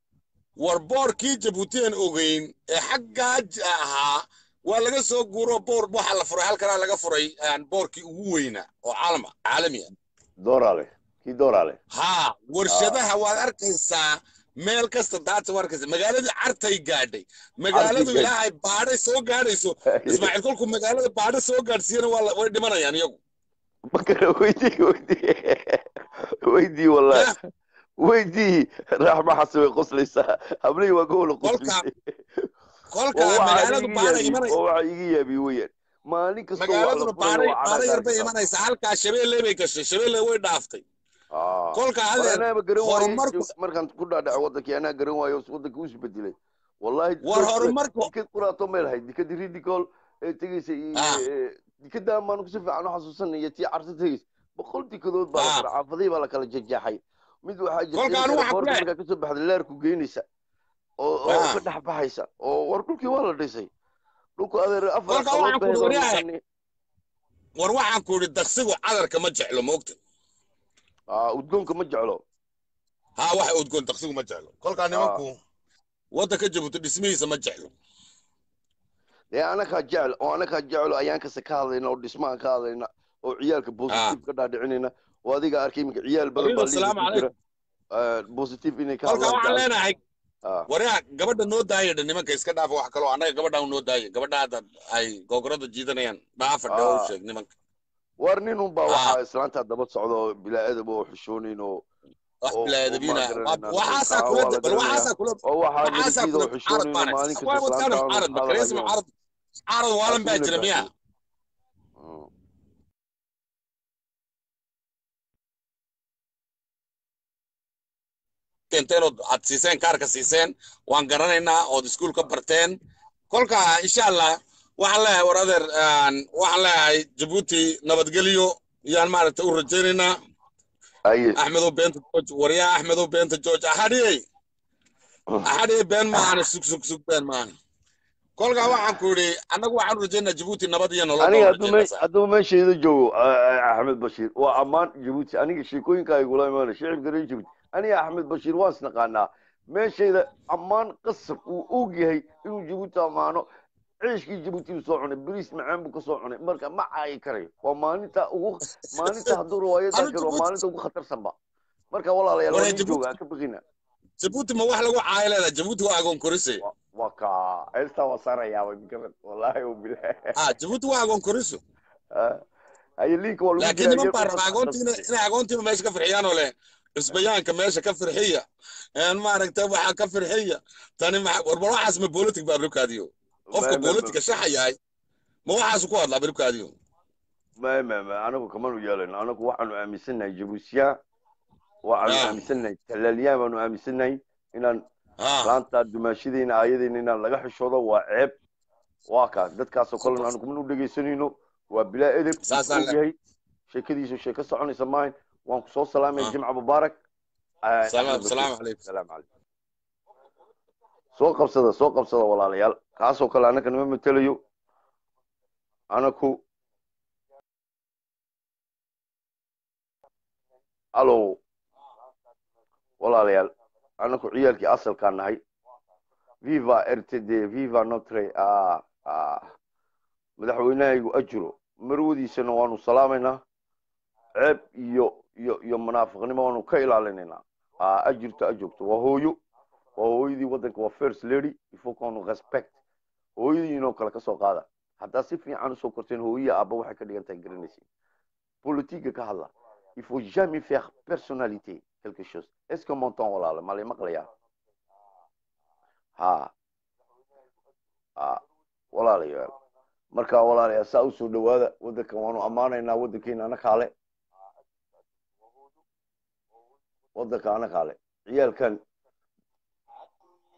war boorkii jabuuti aan ogeyn ee xaggaa ahaa waa laga soo guuro boor waxaa la furay halkanaa laga furay boorkii ugu weynaa oo caalama caalami ah haa warshadaha waad arkaysaa. Meel kasta daata waa arkaysa. Magaaladii cartay gaadhay. Magaaladu ilaahay baadhay soo gaadhayso. Ismaaciil kolkuu magaalada baadho soo gaadhsiiyana way dhimanayaan iyagu. Weydii weydii. Weydii wallahi. Weydii. Raaxma xasabay qoslaysaa hablihii waa gowla Kolka- qoslisay kolka waa waxaan magaaladu iga baara yaabiye imanay waa waxaa iga yaabiye weeyaan maalin kasta wax la magaaladuna furayo baara waa baara yar bay canaagaarka imanaysaa halkaa shabeelle bay gashay shabeelle way dhaaftay. Ah kolka war adeer anaaba garan waaye horumarku markaan ku dhaadhaco wadankii anaa garan waayo wadanka uu isbedelay. Wallahi war dad horumarku dikad quraato meel hayd dikadii ridicol ee tegeysa dikada maanu si fiican u xasuusanay iyo tii carso tegeysa boqol dikadood baa la kala caafadihii baa la kala jejeexay mid waxaa jirta kolka iminka anu waxaan ku rekoorka leeyahay markaa ka soo baxda leerku geynaysa. Oo oo ka dhex baxaysa. Oo war dhulkii waa la dhisay war waxaan ku idhi daqsigu cadarka ma jeclo moogta ah udgoonka ma jeclo. Haa waxa udgoon daqsigu ma jeclo. Kolkaa nimanku waddanka jabuuti dhismihiisa ma jeclo. Dee anakaa jecel oo anakaa jecelo ayaan kasta ka hadlayna oo dhismahan ka hadlayna oo ciyaalka positive ka dhaadhicinayna oo adiga arkay iminka ciyaal badan baa liiga ku jira. positive inay ka hadlaan ah waryaa gabadha noo daaya nimanka iska dhaafa wax kaloo annaga gabadhaan noo daaya gabadha hadda ay gogorada jiidanayaan dhaafa ah sheeg nimanka war nin un baa ah waxaa islaanta daba socda oo bilaa adab oo xishoonayn oo wax oo oo bilaadabiina maa garanayna waxaasaa aa kula waa la bal garanaya waxaasaa kula oo waxaa waxaasaa nabadgeda oo kula mucaarad xishoonayno baana maalin kasta waa wadkaana islaanta aanu mucaarad magaraysa hadalayo mucaarad mucaarad waalan baa asugna jira miya baashay Mm. Keenteen ood aad siiseen kaarka siiseen waan garanaynaa ood iskuul ka barteen kolka insha allah waxaan leeyahay war adeer aan- waxaan leeyahay jabuuti nabadgelyo yaan maaragtay u rajaynaynaa axmedow beenta george waryaa axmedow beenta george axadhiyey axadhiyey been maahan sug sug sug been maahan kolkaa waxaan ku yidhi annagu waxaan u rajaynaa jabuuti nabad iyo nolol aniga baan u hadduu rajaynaa me saa hadduu meeshayda joogo ah, axmed bashiir waa ammaan jabuuti aniga sheekooyinka igula imaanay shicibka reer jabuuti aniga axmed bashiir waan isnaqaanaa meeshayda ammaan qasab uu og yahay inuu jabuuti ammaano ciishkii jabuuti uu soo cunay bariis macaan buu ka soo cunay. Marka ma caayi karayo waa maalinta ugu maalinta hadduu riwaayadaa karo waa maalinta ugu khatarsanba. Marka walaalayaal waa jooga ka baqina. Jabuuti ma wax lagu caayo leedahay? Jabuuti waa agoon korise Wa- waa ka heestaa waa saarayaa mikrofon wallaahi u bilaah ha jabuuti waa agoon koriso. Haye liinka waa lagu laakiin niman baa raba agoontiina inay agoontiiba meesha ka firxiyaan oo leh cusbayaanka meesha ka firxiya. Een maaragtay waxaa ka firxiya. Tani ma warbar waxaas ma politic baa ablukaadiyo qofka politica shaxa yahay ma waxaasu ku hadla ablukaadiyo ma ma ma anagu kamanu yeelayno anagu waxaanu aaminsannahay jabuusiya waxaanu ah. aaminsannahay talaaliyaan baanu aaminsannahay inaan ah. laanta dumaashadayna aayadayna inaan laga xishoodo waa ceeb. Waa kaas dadkaasoo super aanu kumanu dhegaysanayno waa bilaa edeb yahay? Sheekadiisu sheeko soconaysa maahan waan ku soo salaamaya jimca mubaarak soo qabsada soo qabsada walaalayaal kaasoo kale annaka nima matelayo anaku alo walaalayaal anaku ciyaalkii asalkaan nahay viva rtd viva notre ah, ah, madaxweynahaygu ajiro marwadiisana waanu salaamaynaa ceeb iyo iyo iyo munaafiqnimo waanu ka ilaalinaynaa ah, ajirto ajoogto waa hooyo. Waa hooyadii waddanka waa first lady. Ifo koonu respect hooyadiinoo kale ka soo qaada. Haddaa si fiican u soo korteen hooyiya aabba waxay ka dhigan tahay garanaysiin politique ka hadla. Il faut jamais faire personnalité quelque chose est ce que mon temps walaala ma lay maqlayaa? Ha. Ha. Walaalayaal marka walaalayaal saa u soo dhawaada waddankan waanu ammaanaynaa waddankeena ana kaale waddanka ana kaale. Ciyaalkan